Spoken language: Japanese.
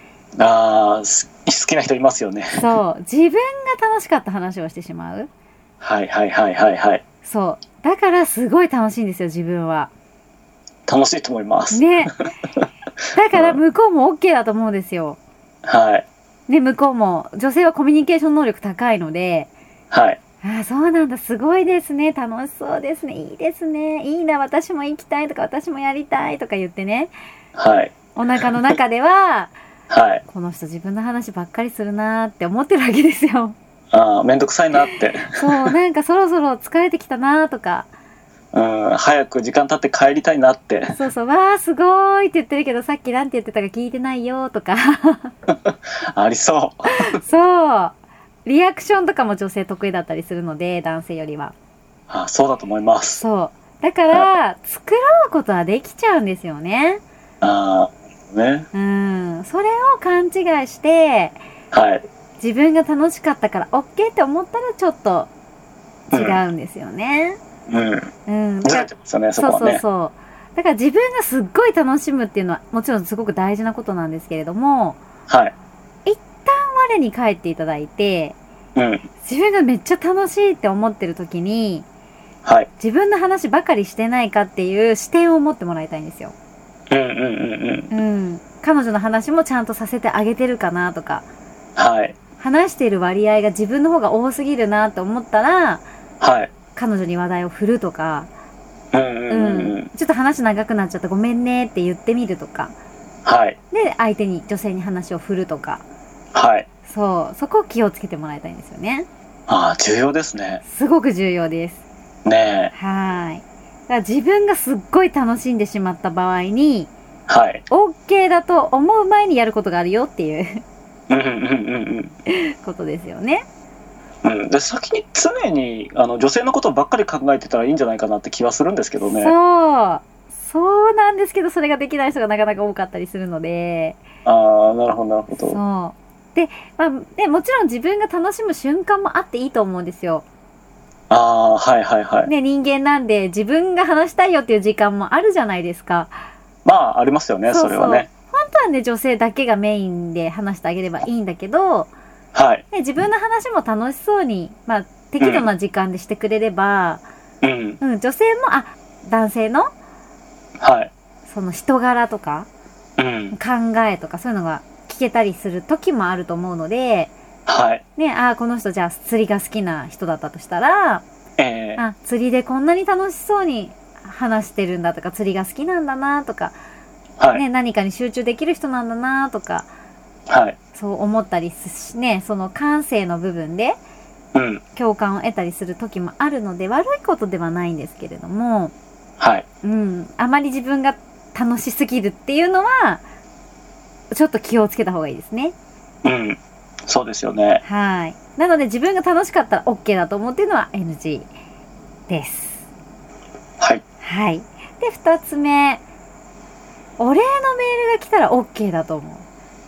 ああ、す好きな人いますよね。そう自分が楽しかった話をしてしまうはいはいはいはいはい。そうだからすごい楽しいんですよ自分は楽しいと思います。ねだから向こうも OK だと思うんですよはい。で向こうも女性はコミュニケーション能力高いのではい。ああそうなんだすごいですね楽しそうですねいいですねいいな私も行きたいとか私もやりたいとか言ってねはい。お腹の中でははい。この人自分の話ばっかりするなーって思ってるわけですよああ、めんどくさいなって。そうなんかそろそろ疲れてきたなーとかうん、早く時間経って帰りたいなって。そうそうわあすごーいって言ってるけどさっきなんて言ってたか聞いてないよーとかありそう。そうリアクションとかも女性得意だったりするので男性よりはあそうだと思います。そう。だから、作ろうことはできちゃうんですよね。ああ、ね。うん。それを勘違いして、はい。自分が楽しかったから OK って思ったらちょっと違うんですよね。うん。うん。だずかれらてますよね、そそうこはそうね。そう。だから自分がすっごい楽しむっていうのはもちろんすごく大事なことなんですけれども、はい。我に帰っていただいて、うん。自分がめっちゃ楽しいって思ってる時に、はい。自分の話ばかりしてないかっていう視点を持ってもらいたいんですよ。うんうんうんうん。うん、彼女の話もちゃんとさせてあげてるかなとかはい。話している割合が自分の方が多すぎるなと思ったらはい。彼女に話題を振るとか、うんううんうんうん。ちょっと話長くなっちゃったごめんねって言ってみるとかはい。で相手に女性に話を振るとかはい。そうそこを気をつけてもらいたいんですよねああ、重要ですね。すごく重要ですねはーいだから自分がすっごい楽しんでしまった場合にえ。はい。 OK だと思う前にやることがあるよっていううんうんうんことですよねうん。うん、で先に常にあの女性のことばっかり考えてたらいいんじゃないかなって気はするんですけどね。そうそうなんですけどそれができない人がなかなか多かったりするのでああなるほどなるほそうど。で,、まあ、でもちろん自分が楽しむ瞬間もあっていいと思うんですよ、ああはいはいはい。ね、人間なんで自分が話したいよっていう時間もあるじゃないですかまあありますよねそうそそうれはね。本当はね女性だけがメインで話してあげればいいんだけど、はい。ね、自分の話も楽しそうに、まあ、適度な時間でしてくれれば、うんうん、女性もあ男性のはい。その人柄とかうん考えとかそういうのが聞けたりする時もあると思うので、はい。ね、ああ、この人じゃあ釣りが好きな人だったとしたら、ええあ、釣りでこんなに楽しそうに話してるんだとか、釣りが好きなんだなとか、はいね、何かに集中できる人なんだなとか、はい。そう思ったりすしね、その感性の部分でうん共感を得たりする時もあるので、悪いことではないんですけれども、はい。うん、あまり自分が楽しすぎるっていうのは、ちょっと気をつけた方がいいですね。うんそうですよね。はい。なので自分が楽しかったら OK だと思うっていうのは NG です。はい。はい。で、二つ目。お礼のメールが来たら OK だと思う。